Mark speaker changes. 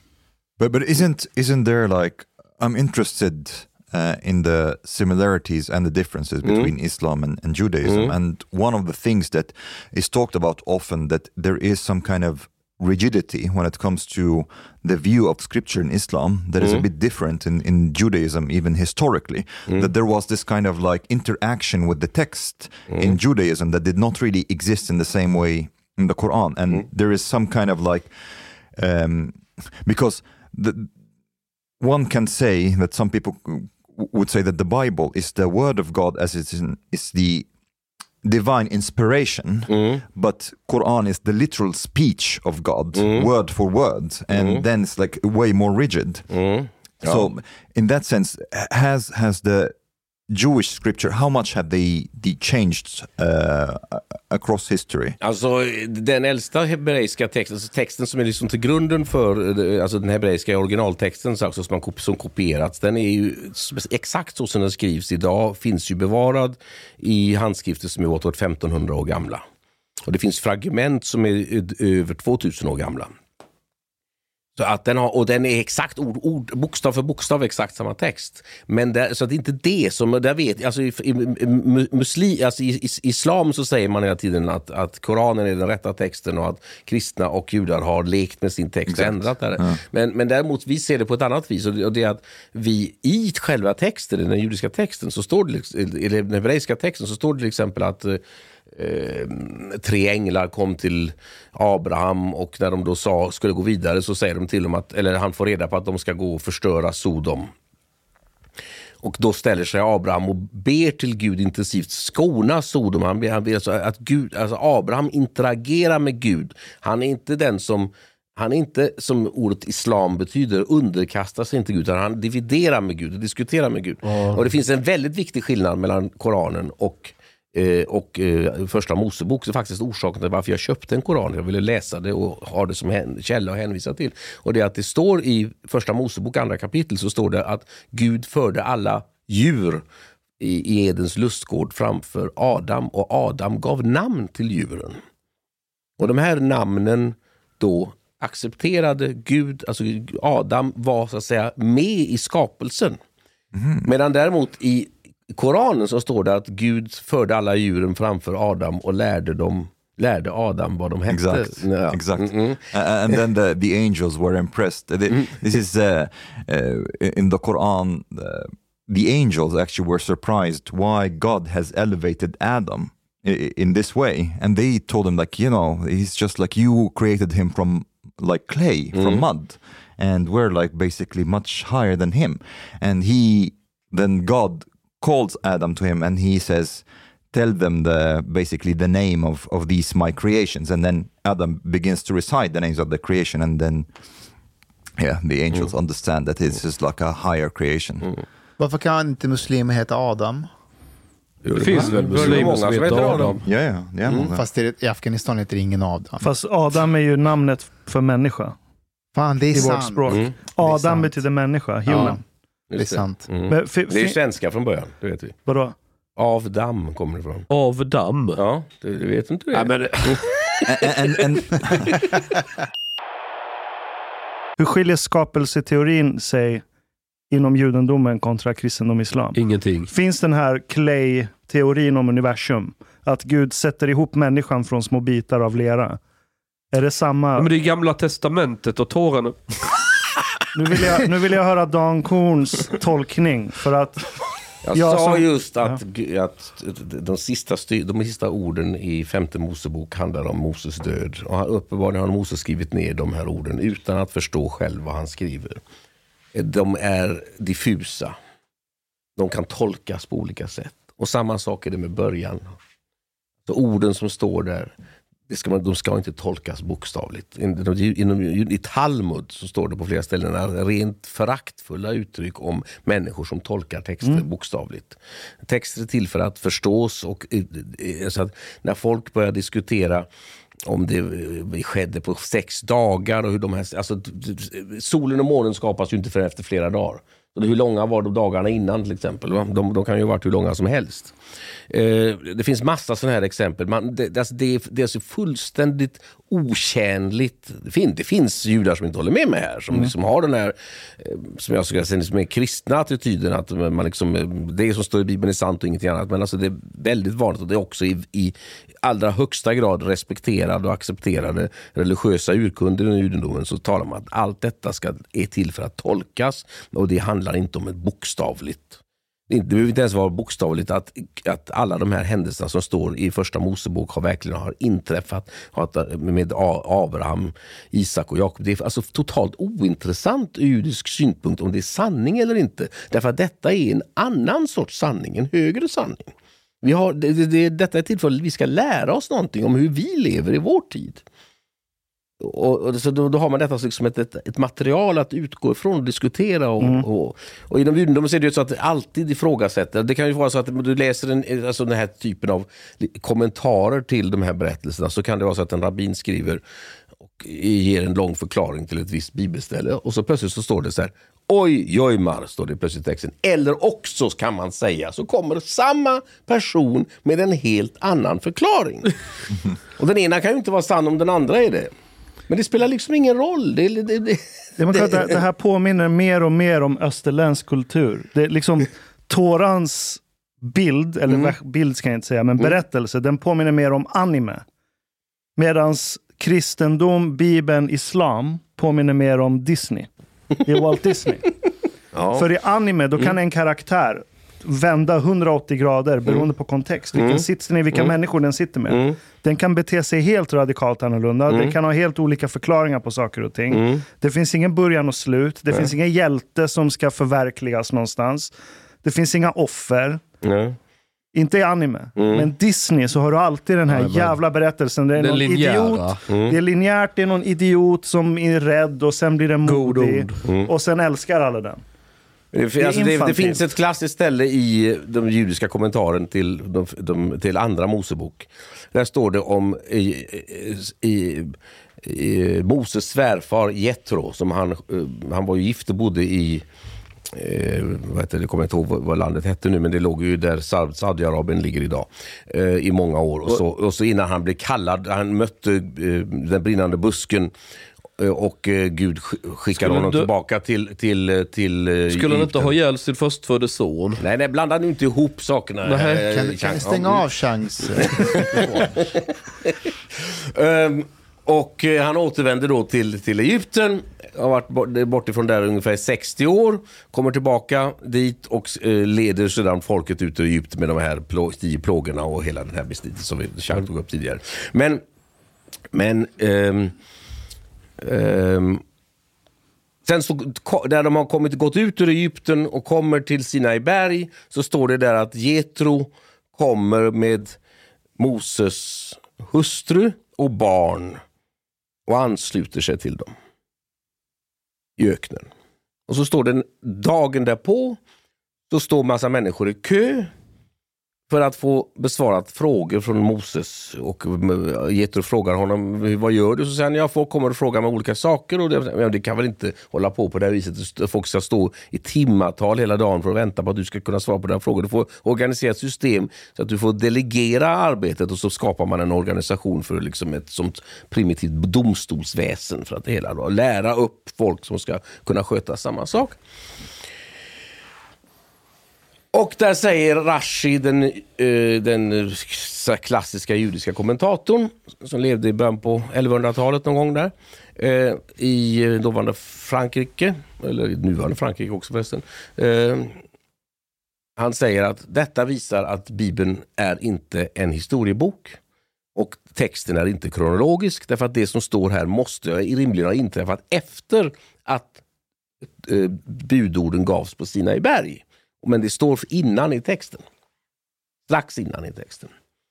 Speaker 1: But but isn't isn't there like I'm interested uh, in the similarities and the differences between Islam and, and Judaism, and one of the things that is talked about often that there is some kind of rigidity when it comes to the view of scripture in Islam that is a mm-hmm. bit different in, in Judaism even historically. Mm-hmm. That there was this kind of like interaction with the text mm-hmm. in Judaism that did not really exist in the same way in the Quran. And there is some kind of like um, because the, one can say that some people would say that the Bible is the word of God as it's in, is the divine inspiration, mm-hmm. but Quran is the literal speech of God, mm-hmm. word for word, and mm-hmm. then it's like way more rigid. So, oh. in that sense, has has the Jewish scripture how much have they, they changed uh, across history?
Speaker 2: Alltså den äldsta hebreiska texten, alltså texten som är liksom till grunden för eh, alltså den hebreiska originaltexten alltså, som, man, som kopierats, den är ju exakt så som den skrivs idag, finns ju bevarad i handskrifter som är åt 1500 år gamla. Och det finns fragment som är eh, över 2000 år gamla. Så att den har, och den är exakt ord, ord, bokstav för bokstav exakt samma text. Men där, så det är inte det som, där vet, alltså i, i, mu- musli, alltså i, i islam så säger man hela tiden att, att Koranen är den rätta texten och att kristna och judar har lekt med sin text och ändrat det. Men, men däremot vi ser det på ett annat vis och det, och det är att vi i själva texten, i den judiska texten, så står det, liksom- i den hebreiska texten så står det till exempel att eh, tre änglar kom till Abraham och när de då sa, skulle gå vidare så säger de till dem att, eller han får reda på att de ska gå och förstöra Sodom. Och då ställer sig Abraham och ber till Gud intensivt skona Sodom. Han ber, han ber alltså att Gud, alltså Abraham interagerar med Gud. Han är inte den som han är inte, som ordet islam betyder, underkastar sig inte Gud, utan han dividerar med Gud och diskuterar med Gud. Och Det finns en väldigt viktig skillnad mellan Koranen och och eh, första Mosebok. Är faktiskt orsaken till varför jag köpte en koran. Jag ville läsa det och ha det som källa att hänvisa till. Och det är att det står i första Mosebok, andra kapitel, så står det att Gud förde alla djur i, Edens lustgård framför Adam och Adam gav namn till djuren. Och de här namnen då accepterade Gud, alltså Adam var så att säga med i skapelsen. Medan däremot i Koranen så står det att Gud förde alla djuren framför Adam och lärde dem lärde Adam vad de hette.
Speaker 1: Exact.
Speaker 2: Ja.
Speaker 1: Exact.
Speaker 2: Mm-mm.
Speaker 1: Uh, and then the, the angels were impressed. Uh, the- This is uh, uh, in the Quran. The angels actually were surprised why God has elevated Adam in this way, and they told him like, you know, he's just like you created him from like clay, from mud, and we're like basically much higher than him. And he then God calls Adam to him, and he says tell them the basically the name of of these my creations and then adam begins to recite the names of the creation and then yeah the angels understand that it's just like a higher creation
Speaker 3: Varför kan inte muslimer heta Adam?
Speaker 4: Det finns väl
Speaker 2: Det
Speaker 4: muslimer
Speaker 2: många
Speaker 4: som heter Adam.
Speaker 2: Adam.
Speaker 1: Ja, ja, det är många.
Speaker 3: Fast det, i Afghanistan heter ingen Adam.
Speaker 5: Fast Adam är ju namnet för människa
Speaker 3: Fan, det är
Speaker 5: i
Speaker 3: sant.
Speaker 5: vårt språk.
Speaker 2: Mm.
Speaker 5: Adam betyder människa, human.
Speaker 3: Det är sant.
Speaker 2: Mm.
Speaker 5: Men,
Speaker 2: Det är svenska från början, det vet vi.
Speaker 5: vadå?
Speaker 2: Av damm kommer det ifrån.
Speaker 4: Av damm.
Speaker 2: Ja, det, det vet inte du.
Speaker 4: Nej, men,
Speaker 1: And, and,
Speaker 5: Hur skiljer skapelseteorin sig inom judendomen kontra kristendom och islam?
Speaker 4: ingenting.
Speaker 5: Finns den här Clay-teorin om universum? Att Gud sätter ihop människan från små bitar av lera? Är det samma?
Speaker 4: Ja, men det är gamla testamentet och Toran.
Speaker 5: Nu, vill jag, nu vill jag höra Dan Korns tolkning. För att
Speaker 2: Jag
Speaker 5: Ja,
Speaker 2: sa
Speaker 5: som-
Speaker 2: just att, gu- att de, sista styr, de sista orden i femte Mosebok handlar om Moses död. Och uppenbarligen har Moses skrivit ner de här orden utan att förstå själv vad han skriver. De är diffusa. De kan tolkas på olika sätt. Och samma sak är det med början. Så orden som står där, det ska man, de ska inte tolkas bokstavligt. Inom, I Talmud så står det på flera ställen rent föraktfulla uttryck om människor som tolkar texter bokstavligt. Texter är till för att förstås och eh, eh, så att när folk börjar diskutera om det eh, skedde på sex dagar och hur de här... Alltså, solen och månen skapas ju inte förrän efter flera dagar. Hur långa var de dagarna innan till exempel? De, de kan ju ha varit hur långa som helst. Eh, det finns massa sådana här exempel. Man, det, alltså, det, är, det är så fullständigt otjänligt. Det, fin, det finns judar som inte håller med mig här. Som liksom har den här, eh, som jag skulle säga, som är kristna attityden. Att man liksom, eh, det som står i Bibeln är sant och ingenting annat. Men alltså det är väldigt vanligt och det är också i, i allra högsta grad respekterade och accepterade religiösa urkunder i judendomen så talar man att allt detta ska, är till för att tolkas och det handlar inte om ett bokstavligt det behöver inte ens vara bokstavligt att, att alla de här händelserna som står i första Mosebok har verkligen har inträffat med Abraham, Isak och Jakob. Det är alltså totalt ointressant ur judisk synpunkt om det är sanning eller inte. Därför att detta är en annan sorts sanning, en högre sanning. Vi har, det, det, detta är tillfället vi ska lära oss någonting om hur vi lever i vår tid. Och, och så då, då har man detta som ett, ett, ett material att utgå ifrån och diskutera. Och, och, och inom judendomen så är det ju så att det alltid ifrågasätter. Det kan ju vara så att du läser en, alltså den här typen av kommentarer till de här berättelserna. Så kan det vara så att en rabbin skriver och ger en lång förklaring till ett visst bibelställe. Och så plötsligt så står det så här. Oj, jojmar, står det plötsligt i texten. Eller också kan man säga, så kommer samma person med en helt annan förklaring. Och den ena kan ju inte vara sann om den andra är det. Men det spelar liksom ingen roll. Det, det, det, det,
Speaker 5: det, det, här påminner mer och mer om österländsk kultur. Det är liksom Torans bild, eller vers- bild ska jag inte säga, men berättelse, den påminner mer om anime. Medan kristendom, bibeln, islam påminner mer om Disney. Det är Walt Disney.
Speaker 2: ja.
Speaker 5: För i anime, då kan en karaktär vända 180 grader beroende på kontext. Vilken sits den är, vilka människor den sitter med. Den kan bete sig helt radikalt annorlunda. Den kan ha helt olika förklaringar på saker och ting. Det finns ingen början och slut. Det finns ingen hjälte som ska förverkligas någonstans. Det finns inga offer.
Speaker 2: Nej.
Speaker 5: Inte i anime. Men Disney så har du alltid den här jävla berättelsen. Det är
Speaker 4: Den
Speaker 5: någon
Speaker 4: linjära.
Speaker 5: idiot. Det är linjärt, det är någon idiot som är rädd och sen blir den modig.
Speaker 4: ord.
Speaker 5: Och sen älskar alla den.
Speaker 2: Det, alltså det, det finns ett klassiskt ställe i de judiska kommentaren till, de, de, till andra Mosebok. Där står det om i, i, i, Moses svärfar Jetro, som han, eh, han var gift och bodde i Eh, vad heter det, jag kommer inte ihåg vad, landet hette nu, men det låg ju där Saud- Saudiarabien ligger idag. Eh, I många år. Och så, och så innan han blev kallad, han mötte eh, den brinnande busken och eh, Gud sk- skickade
Speaker 4: Skulle
Speaker 2: honom
Speaker 4: du-
Speaker 2: tillbaka till, till, eh, till eh,
Speaker 4: Skulle han inte ha ihjäl sin förstfödde son?
Speaker 2: Nej, nej, blanda nu inte ihop sakerna.
Speaker 4: Nej.
Speaker 2: Eh,
Speaker 3: Kan, kan ni stänga
Speaker 2: Ja,
Speaker 3: av chans?
Speaker 2: Ehm, och eh, han återvänder då till, till Egypten. Har varit bort, bort ifrån där ungefär 60 år. Kommer tillbaka dit och eh, leder sedan folket ut ur Egypten med de här plå, tio plågorna och hela den här beskrivningen som vi tog upp tidigare. Men, men ehm, Um, Sen så, när de har kommit, gått ut ur Egypten och kommer till Sinai berg så står det där att Jetro kommer med Moses hustru och barn och ansluter sig till dem i öknen. Och så står det dagen därpå så står massa människor i kö för att få besvarat frågor från Moses. Och eh, Jetro frågar honom, vad gör du? Så säger han, ja, folk kommer och frågar mig olika saker. Och det, ja, det kan väl inte hålla på på det här viset. Folk ska stå i timmatal hela dagen för att vänta på att du ska kunna svara på den frågan. Du får organisera ett system så att du får delegera arbetet och så skapar man en organisation för liksom ett sånt primitivt domstolsväsen för att det hela då, lära upp folk som ska kunna sköta samma sak. Och där säger Rashi, den, eh, den klassiska judiska kommentatorn som levde i början på 1100-talet någon gång där eh, i eh, dåvarande Frankrike, eller nuvarande Frankrike också förresten. Han säger att detta visar att Bibeln är inte en historiebok och texten är inte kronologisk därför att det som står här måste rimligen ha inträffat efter att budorden gavs på Sinai berg. Men det står innan i texten. Strax innan i texten.